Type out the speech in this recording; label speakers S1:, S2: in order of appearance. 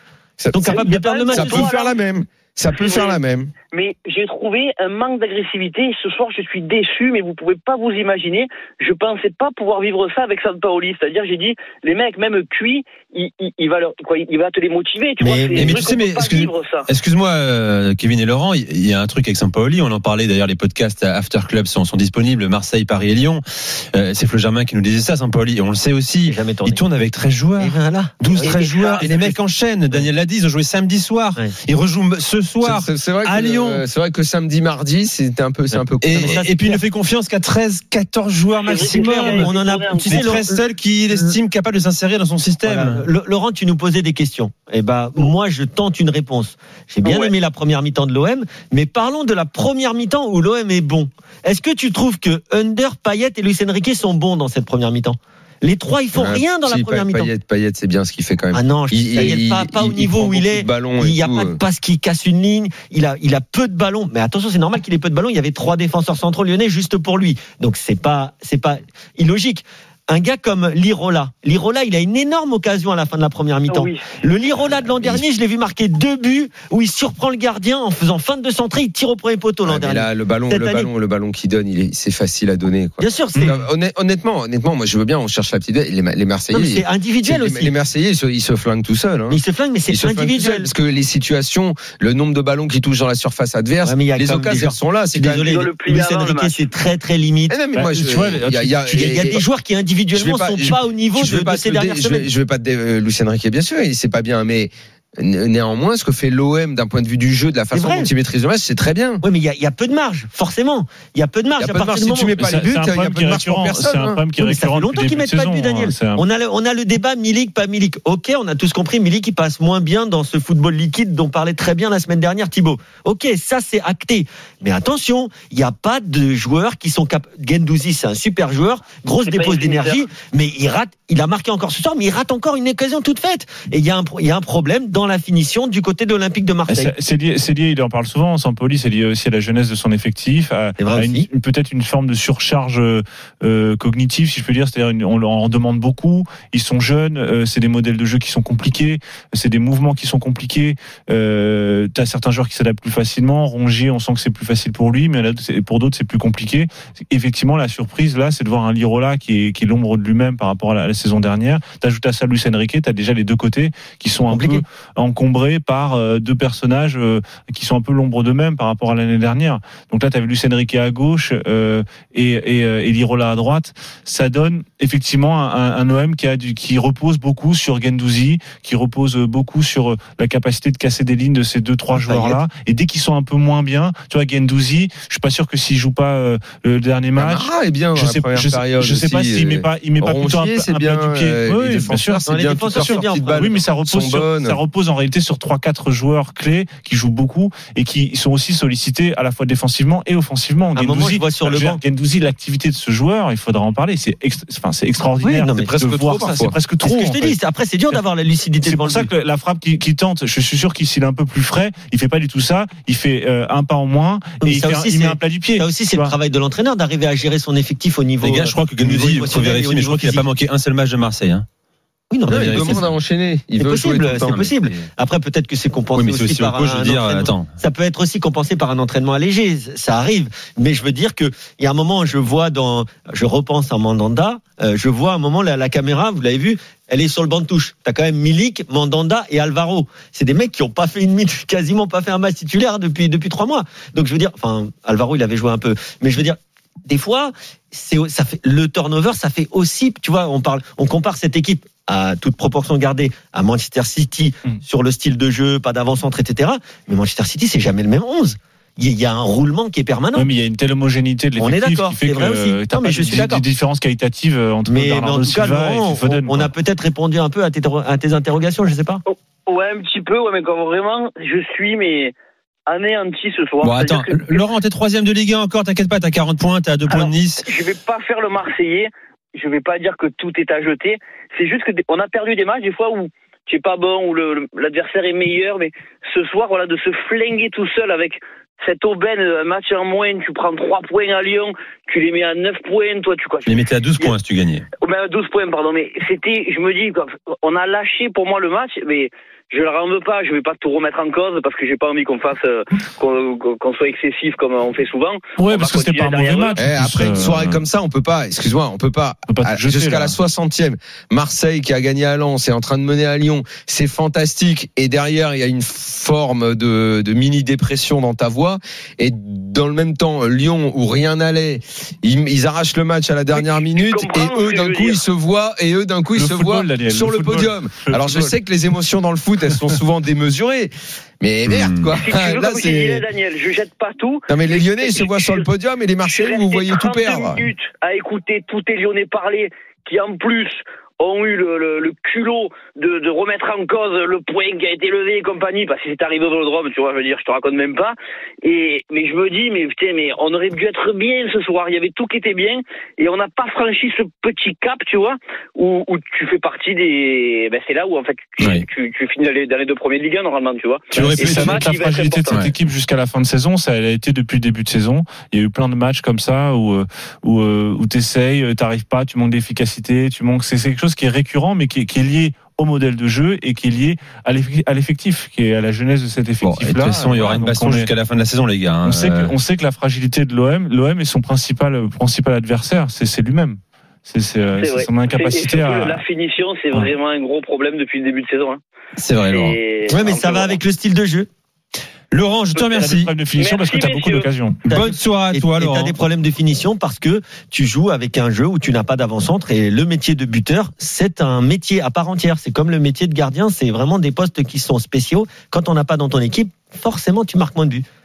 S1: Ça,
S2: Donc
S1: ça-
S2: capable de perdre le match.
S1: ça
S3: de
S1: peut
S3: toi,
S1: faire
S3: là.
S1: la même. Ça peut
S3: Oui.
S1: faire la même.
S3: mais j'ai trouvé un manque d'agressivité. Ce soir, je suis déçu, mais vous pouvez pas vous imaginer. Je pensais pas pouvoir vivre ça avec Sampaoli. C'est-à-dire, j'ai dit, les mecs, même cuit, il, il- il va leur, quoi, il va te les motiver. Tu
S4: Mais-
S3: vois, c'est
S4: mais
S3: un
S4: tu
S3: truc
S4: sais,
S3: qu'on
S4: mais
S3: peut pas
S4: excusez-
S3: vivre ça.
S4: Excuse-moi euh, Kevin et Laurent, il il y, a un truc avec Saint-Paoli, on en parlait d'ailleurs, les podcasts After Club sont, sont disponibles, Marseille, Paris et Lyon. Euh, c'est Flo Germain qui nous disait ça, Saint-Paoli, et on le sait aussi.
S2: Jamais
S4: Il
S2: tourné.
S4: tourne avec 13
S2: Et
S4: joueurs.
S2: voilà.
S4: 12,
S3: Et
S4: 13
S3: c'est
S4: joueurs.
S3: ça.
S4: Et les mecs enchaînent. Daniel l'a dit, ils ont joué samedi soir.
S2: Ouais.
S4: Ils rejouent ce soir.
S1: C'est- C'est c'est vrai, que,
S4: À Lyon.
S1: euh, c'est vrai que samedi mardi c'était un peu c'est un peu
S4: Et,
S1: court.
S4: et puis il ne fait confiance qu'à 13, 14 joueurs
S3: C'est
S4: maximum.
S3: clair, mais
S4: On en a, tu sais,
S2: Laurent-
S4: 13 seuls qu'il estime capables de s'insérer dans son système.
S2: Voilà. Le- Laurent, tu nous posais des questions. Eh ben, moi, je tente une réponse. J'ai bien
S3: Ouais.
S2: aimé la première mi-temps de l'OM, mais parlons de la première mi-temps où l'OM est bon. Est-ce que tu trouves que Under, Payet et Luis Enrique sont bons dans cette première mi-temps Les trois, ils font
S1: Ouais,
S2: rien dans la
S1: Euh, si,
S2: première
S1: Payet-
S2: mi-temps.
S1: Payet, Payet, c'est bien ce qu'il fait quand même.
S2: Ah non, je Payet, pas, pas au niveau
S1: prend
S2: où il
S1: beaucoup
S2: est.
S1: de ballons et
S2: Il n'y a
S1: tout,
S2: pas de
S1: euh.
S2: passe qui casse une ligne. Il a, il a peu de ballons. Mais attention, c'est normal qu'il ait peu de ballons. Il y avait trois défenseurs centraux lyonnais juste pour lui. Donc c'est pas, c'est pas illogique. Un gars comme Lirola. Lirola, il a une énorme occasion à la fin de la première mi-temps.
S3: Oui.
S2: Le Lirola de l'an dernier, je l'ai vu marquer deux buts où il surprend le gardien en faisant fin de centrée. Il tire au premier poteau l'an
S1: Ouais, Ah, mais
S2: dernier.
S1: là, le ballon,
S2: Cette
S1: le
S2: année.
S1: ballon, le ballon qu'il donne, il est, c'est facile à donner. Quoi.
S2: Bien sûr, c'est,
S1: Non, honn- Honnêtement, honnêtement, moi je veux bien, on cherche la petite. Les, Ma- les
S2: non,
S1: Marseillais,
S2: mais c'est individuel
S1: les,
S2: aussi.
S1: les Marseillais, ils se, ils se flinguent tout seuls. hein.
S2: Mais il se flingue, mais c'est
S1: Ils se flinguent tout seuls,
S2: individuel.
S1: Parce que les situations, le nombre de ballons qui touchent dans la surface adverse,
S2: Ouais, mais il y a
S1: les
S2: quand même des
S1: occasions
S2: joueurs-
S1: elles sont là. C'est
S2: Je suis
S1: quand même-
S2: désolé,
S3: Ils ont le plié hein.
S2: Luis
S3: avant le
S2: Enrique,
S3: match.
S2: c'est très très limite.
S1: Eh non, mais
S4: Bah,
S1: moi, je-
S4: tu vois,
S1: il y a- il y a-
S2: Il y a- il y a des joueurs qui
S1: je
S2: individuellement
S1: vais pas-
S2: sont
S1: je-
S2: pas au niveau
S1: je vais
S2: de,
S1: pas
S2: de ces
S1: te dé-
S2: dernières
S1: je vais-
S2: semaines.
S1: je vais pas te dé- euh, Lucien Riquet, bien sûr, il c'est pas bien, mais né- néanmoins, ce que fait l'OM d'un point de vue du jeu, de la façon
S2: vrai.
S1: dont il maîtrise le match, c'est très bien.
S2: Oui, mais il y, a- il y a peu de marge, forcément. Il y a peu de marge.
S1: Il y a
S2: à
S1: pas de
S2: partir
S1: marge
S2: du
S1: si
S2: moment-
S1: tu mets pas
S5: C'est
S1: les
S5: un-
S1: buts,
S5: c'est un
S1: il y a
S5: problème
S1: pas
S5: qui
S1: de
S5: est
S1: marge pour
S5: récurrent. C'est
S1: personne.
S5: un
S1: hein.
S5: problème qui est
S2: Oui, mais ça fait
S5: récurrent
S2: longtemps
S5: depuis le
S2: qu'ils
S5: début de
S2: mettent pas de
S5: saison.
S2: but, Daniel.
S5: hein. C'est un-
S2: On a, le- on a le débat Milik, pas Milik. Ok, on a tous compris, Milik, il passe moins bien dans ce football liquide dont parlait très bien la semaine dernière Thibaut. Ok, ça c'est acté. Mais attention, il n'y a pas de joueurs qui sont capables. Gendouzi, c'est un super joueur, grosse
S3: C'est pas
S2: dépose
S3: un finisseur.
S2: d'énergie, mais il rate, il a marqué encore ce soir, mais il rate encore une occasion toute faite. Et il y, a un pro- il y a un problème dans la finition du côté de l'Olympique de
S5: Et
S2: Marseille.
S5: Eh, c'est- C'est lié, c'est lié, il en parle souvent, Sampoli, c'est lié aussi à la jeunesse de son effectif, à,
S2: C'est vrai
S5: à une-
S2: aussi.
S5: une- peut-être une forme de surcharge euh, euh, cognitive, si je peux dire, c'est-à-dire une- on leur en demande beaucoup, ils sont jeunes, euh, c'est des modèles de jeu qui sont compliqués, c'est des mouvements qui sont compliqués, euh, t'as certains joueurs qui s'adaptent plus facilement, Rongier, on sent que c'est plus facile pour lui, mais là, c'est- pour d'autres, c'est plus compliqué. Effectivement, la surprise, là, c'est de voir un Lirola qui est, qui est l'ombre de lui-même par rapport à la, la saison dernière. T'ajoutes à ça Luis Enrique, t'as déjà les deux côtés qui sont un
S2: Compliqué.
S5: peu encombré par euh, deux personnages euh, qui sont un peu l'ombre d'eux-mêmes par rapport à l'année dernière. Donc là, tu avais Lucien Riquet à gauche euh, et, et, euh, et Lirola à droite. Ça donne effectivement un, un OM qui, a du, qui repose beaucoup sur Gendouzi, qui repose beaucoup sur euh, la capacité de casser des lignes de ces deux trois joueurs-là. Et dès qu'ils sont un peu moins bien, tu vois, Gendouzi, je suis pas sûr que s'il joue pas euh, le dernier match,
S1: Camara est bien
S5: je
S1: dans Bah, la
S5: sais,
S1: première
S5: je sais-
S1: période
S5: je sais pas
S1: aussi,
S5: s'il met
S1: euh,
S5: pas, il met pas plutôt un,
S1: Rongier,
S5: plat-
S1: c'est
S5: un
S1: bien,
S5: plat du pied.
S1: euh,
S5: Oui,
S1: les
S5: oui, bien sûr.
S1: défenseurs,
S2: Dans
S1: c'est
S2: les
S1: bien,
S2: défenses,
S1: toutes
S2: c'est
S1: leurs
S2: bien.
S1: sorties de balle
S5: Ah bah Oui, mais ça repose,
S1: sont
S5: sur,
S1: bonnes.
S5: ça repose en réalité sur 3-4 joueurs clés qui jouent beaucoup et qui sont aussi sollicités à la fois défensivement et offensivement.
S2: À un moment,
S5: Guendouzi-
S2: je vois sur le
S5: je veux dire,
S2: banc.
S5: Guendouzi, l'activité de ce joueur, il faudra en parler. C'est ext- enfin, c'est extraordinaire.
S2: Oui, non, mais
S5: de
S1: presque
S5: voir
S1: trop,
S5: ça,
S1: parfois.
S5: C'est presque
S2: C'est
S5: trop.
S2: ce que je
S5: en
S2: te
S5: fait.
S2: dis. c'est- Après, c'est dur d'avoir la lucidité
S5: C'est
S2: devant
S5: pour
S2: le
S5: ça
S2: but.
S5: que la frappe qui, qui tente, je suis sûr qu'il s'il est un peu plus frais, il fait pas du tout ça. Il fait euh, un pas en moins
S2: Oui,
S5: et
S2: mais
S5: il,
S2: ça
S5: fait un-
S2: aussi,
S5: il met
S2: c'est-
S5: un plat du pied.
S2: Là aussi,
S5: Tu
S2: c'est le
S5: vois.
S2: travail de l'entraîneur d'arriver à gérer son effectif au niveau.
S4: Les gars, je crois que
S2: au niveau
S4: Gendouzi, il faut
S2: émotionnel et au
S4: vérifier, mais je
S2: niveau
S4: crois qu'il a pas
S2: physique.
S4: manqué un seul match de Marseille. hein.
S2: Oui, non,
S4: Non,
S2: mais
S4: il
S1: Il
S2: c'est-
S1: demande à enchaîner. Il
S2: C'est
S1: veut
S2: possible,
S1: jouer tout le temps.
S2: c'est possible. Après, peut-être que c'est compensé
S4: Oui, mais c'est aussi au
S2: par
S4: coach
S2: un
S4: de dire,
S2: entraînement.
S4: attends.
S2: Ça peut être aussi compensé par un entraînement allégé, ça arrive. Mais je veux dire que il y a un moment, je vois dans, je repense à Mandanda, euh, je vois à un moment la, la caméra, vous l'avez vu, elle est sur le banc de touche. T'as quand même Milik, Mandanda et Alvaro. C'est des mecs qui ont pas fait une minute, quasiment pas fait un match titulaire depuis depuis trois mois. Donc je veux dire, enfin Alvaro, il avait joué un peu, mais je veux dire, des fois, c'est ça fait le turnover, ça fait aussi, tu vois, on parle, on compare cette équipe à toute proportion gardée à Manchester City
S5: Mm.
S2: sur le style de jeu, pas d'avant-centre, etc. Mais Manchester City, c'est jamais le même 11. Il y a- il y a un roulement qui est permanent.
S5: Oui, mais il y a une telle homogénéité de
S2: On est
S5: l'effectif
S2: d'accord,
S5: qui fait
S2: c'est
S5: que
S2: vrai aussi.
S5: euh, t'as
S2: Non, mais
S5: pas
S2: je
S5: des-
S2: suis d'accord.
S5: des différences qualitatives euh, entre
S2: Mais, mais
S5: Bernardo
S2: en tout cas,
S5: Silva
S2: Laurent,
S5: et Foden.
S2: on, on
S5: quoi.
S2: a peut-être répondu un peu à tes, à tes interrogations, je sais pas.
S3: Ouais, un petit peu, ouais, mais comme vraiment, je suis, mais anéanti ce soir.
S4: Bon,
S3: C'est-à-dire
S4: attends,
S3: que
S4: Laurent, t'es troisième de Ligue 1 encore, t'inquiète pas, t'as 40 points, t'as 2 points
S3: Alors,
S4: de Nice.
S3: je vais pas faire le Marseillais. Je vais pas dire que tout est à jeter. C'est juste que des- on a perdu des matchs des fois où tu es pas bon, où le- le- l'adversaire est meilleur, mais ce soir, voilà, de se flinguer tout seul avec cette aubaine, un match en moins, tu prends trois points à Lyon, tu les mets à 9 points, toi, tu quoi
S4: Tu les mettais à 12 points si tu gagnais.
S3: Oh, ben, 12 points, pardon, mais c'était, je me dis, quoi, on a lâché pour moi le match, mais je le rends pas, je vais pas tout remettre en cause parce que j'ai pas envie qu'on fasse, euh, qu'on qu'on soit excessif comme on fait souvent.
S5: Ouais,
S3: on
S5: parce
S3: va
S5: que c'était pas un
S3: continuer
S5: mauvais
S3: derrière eux.
S5: match. en
S1: Eh,
S5: plus,
S1: après une soirée
S5: euh,
S1: comme ça, on peut pas, excuse-moi, on peut pas,
S5: On peut pas
S1: à-
S5: tout jeter,
S1: Ah, jusqu'à
S5: là.
S1: la 60e. Marseille qui a gagné à Lens est en train de mener à Lyon, c'est fantastique. Et derrière, il y a une forme de, de mini-dépression dans ta voix. Et dans le même temps, Lyon, où rien n'allait, ils, ils arrachent le match à la dernière minute.
S3: comprends
S1: Et
S3: ce
S1: eux,
S3: que
S1: d'un
S3: je veux
S1: coup,
S3: dire.
S1: ils se voient, et eux, d'un coup, ils
S5: Le
S1: se
S5: football,
S1: voient
S5: Daniel,
S1: sur
S5: le
S1: le,
S5: football.
S1: podium.
S5: Le
S1: Alors, je
S5: football.
S1: sais que les émotions dans le foot, elles sont souvent démesurées. Mais merde,
S4: Hmm.
S1: quoi.
S3: Si tu veux,
S1: Là,
S3: comme je te disais,
S1: c'est.
S3: Daniel, je jette pas tout.
S1: Non, mais les Lyonnais, ils se voient sur le podium, et les Marseillais,
S3: J'ai
S1: vous
S3: resté
S1: voyez tout
S3: 32
S1: perdre.
S3: minutes à écouter tous tes Lyonnais parler, qui en plus ont eu le, le- le culot de, de remettre en cause le point qui a été levé et compagnie, parce que c'est arrivé au Vélodrome, tu vois, je veux dire, je te raconte même pas. Et, mais je me dis, mais putain, mais on aurait dû être bien ce soir, il y avait tout qui était bien, et on n'a pas franchi ce petit cap, tu vois, où, où tu fais partie des... Ben c'est là où, en fait, tu,
S4: Oui.
S3: tu- tu finis dans les, dans les deux premiers de Ligue 1, normalement, tu vois.
S4: Tu aurais
S3: Et
S4: pu
S3: ce
S5: ça
S4: être-
S3: match,
S5: montre la
S3: il va être
S5: fragilité de
S3: important.
S5: cette équipe jusqu'à la fin de saison. Ça elle a été depuis le début de saison. Il y a eu plein de matchs comme ça où euh, où, euh, où t'essayes, euh, t'arrives pas, tu manques d'efficacité, tu manques. C'est c'est quelque chose qui est récurrent, mais qui, est- qui est lié au modèle de jeu et qui est lié à l'effi- à l'effectif, qui est à la jeunesse de cet
S4: Bon, et
S5: effectif-là.
S4: de toute façon, il y aura
S5: Voilà,
S4: une
S5: donc
S4: baston
S5: on est-
S4: jusqu'à la fin de la saison, les gars. hein.
S5: On sait,
S4: Euh,
S5: que, on sait que la fragilité de l'OM, l'OM est son principal, euh, principal adversaire, c'est c'est lui-même. C'est c'est, euh,
S3: C'est
S5: c'est
S3: vrai.
S5: son
S3: C'est-
S5: incapacité
S3: et surtout, La
S5: à.
S3: finition, c'est
S5: Ouais.
S3: vraiment un gros problème depuis le début de saison. Hein.
S4: C'est vrai, Laurent.
S3: Et-
S2: Ouais, mais
S3: un
S2: ça
S3: peu
S2: va
S3: bon.
S2: avec le style de jeu.
S4: Laurent, je te
S5: T'as des
S4: remercie.
S5: problèmes de finition parce que
S3: Merci,
S5: t'as beaucoup
S3: messieurs.
S5: d'occasions.
S2: T'as-
S4: Bonne soirée à
S2: Et
S4: toi,
S2: et t'as
S4: Laurent.
S2: des problèmes de finition parce que tu joues avec un jeu où tu n'as pas d'avant-centre et le métier de buteur, c'est un métier à part entière. C'est comme le métier de gardien, c'est vraiment des postes qui sont spéciaux. Quand on n'a pas dans ton équipe, forcément tu marques moins de buts.